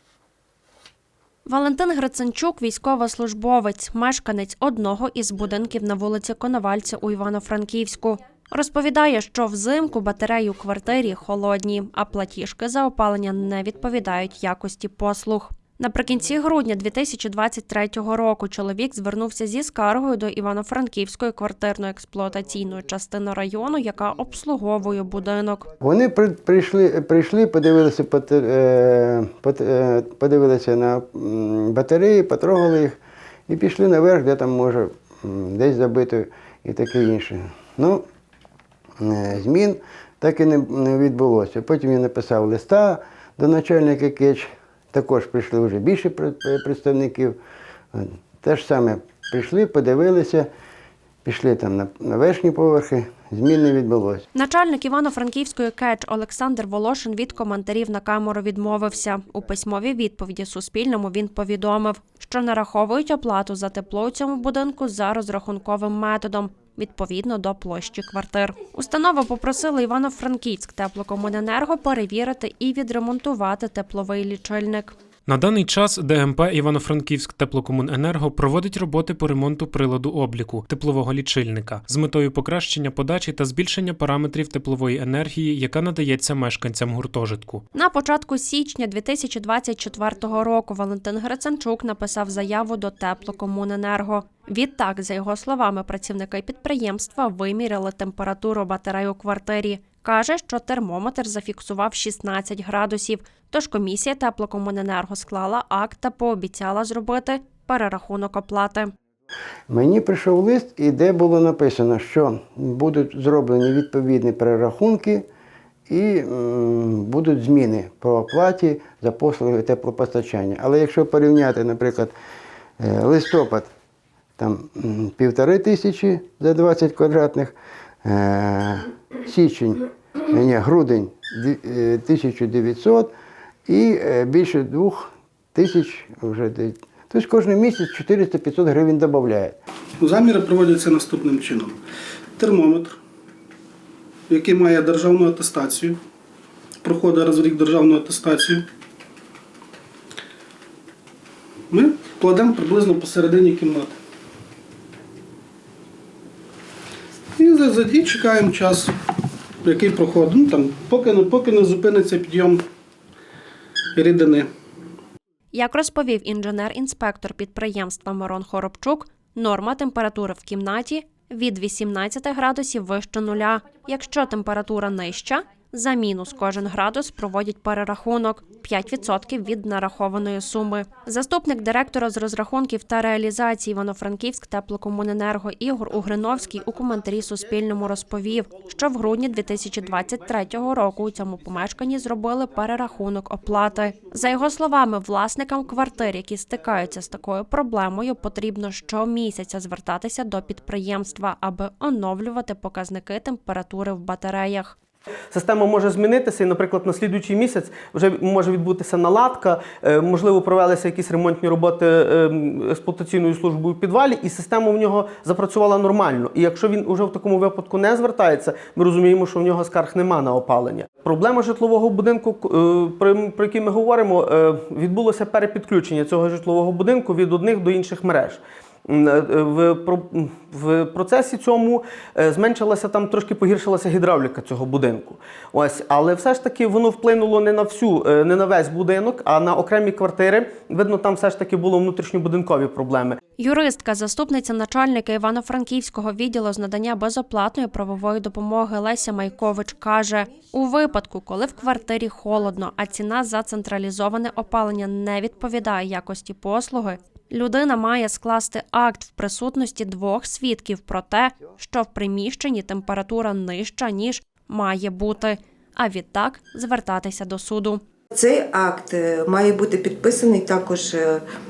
Валентин Гриценчук, військовослужбовець, мешканець одного із будинків на вулиці Коновальця у Івано-Франківську. Розповідає, що взимку батареї у квартирі холодні, а платіжки за опалення не відповідають якості послуг. Наприкінці грудня 2023 року чоловік звернувся зі скаргою до Івано-Франківської квартирно-експлуатаційної частини району, яка обслуговує будинок. Вони прийшли, прийшли подивилися, е, е, подивилися на батареї, потрогали їх і пішли наверх, де там може десь забито і таке інше. Ну, е, змін так і не відбулося. Потім я написав листа до начальника КЕЧ, також прийшли вже більше пре- представників. Е, Те ж саме прийшли, подивилися, пішли там на, на верхні поверхи, змін не відбулося. Начальник Івано-Франківської КЕЧ Олександр Волошин від коментарів на камеру відмовився. У письмовій відповіді Суспільному він повідомив, що нараховують оплату за тепло у цьому будинку за розрахунковим методом. Відповідно до площі квартир, установа попросила Івано-Франківськ теплокомуненерго перевірити і відремонтувати тепловий лічильник. На даний час ДМП Івано-Франківськ Теплокомуненерго проводить роботи по ремонту приладу обліку теплового лічильника з метою покращення подачі та збільшення параметрів теплової енергії, яка надається мешканцям гуртожитку. На початку січня 2024 року Валентин Гриценчук написав заяву до Теплокомуненерго. Відтак, за його словами, працівники підприємства виміряли температуру батарей у квартирі. Каже, що термометр зафіксував 16 градусів. Тож комісія Теплокомуненерго склала акт та пообіцяла зробити перерахунок оплати. Мені прийшов лист, і де було написано, що будуть зроблені відповідні перерахунки і будуть зміни по оплаті за послуги теплопостачання. Але якщо порівняти, наприклад, е, листопад там півтори тисячі за 20 квадратних, січень, е, ні, грудень е, 1900 і е, більше двох тисяч вже Тобто кожен місяць 400-500 гривень додають. Заміри проводяться наступним чином: термометр, який має державну атестацію, проходить раз в рік державну атестацію. Ми кладемо приблизно посередині кімнати. І чекаємо час, який проходить. Ну, там, поки, поки не зупиниться підйом рідини. Як розповів інженер-інспектор підприємства Мирон Хоробчук, норма температури в кімнаті від 18 градусів вище нуля. Якщо температура нижча, за мінус кожен градус проводять перерахунок 5% від нарахованої суми. Заступник директора з розрахунків та реалізації Івано-Франківськ теплокомуненерго Ігор Угриновський у коментарі Суспільному розповів, що в грудні 2023 року у цьому помешканні зробили перерахунок оплати. За його словами, власникам квартир, які стикаються з такою проблемою, потрібно щомісяця звертатися до підприємства, аби оновлювати показники температури в батареях. Система може змінитися, і, наприклад, на слідуючий місяць вже може відбутися наладка, е, можливо, провелися якісь ремонтні роботи е, експлуатаційною службою в підвалі, і система в нього запрацювала нормально. І якщо він уже в такому випадку не звертається, ми розуміємо, що в нього скарг нема на опалення. Проблема житлового будинку, е, про, про який ми говоримо, е, відбулося перепідключення цього житлового будинку від одних до інших мереж. М, е, В, в процесі цьому е, зменшилася там трошки погіршилася гідравліка цього будинку. Ось, але все ж таки воно вплинуло не на всю, е, не на весь будинок, а на окремі квартири. Видно, там все ж таки було внутрішньобудинкові проблеми. Юристка, заступниця начальника Івано-Франківського відділу з надання безоплатної правової допомоги Леся Майкович каже: у випадку, коли в квартирі холодно, а ціна за централізоване опалення не відповідає якості послуги, людина має скласти акт в присутності двох свідків про те, що в приміщенні температура нижча ніж має бути, а відтак звертатися до суду. Цей акт е, має бути підписаний також е,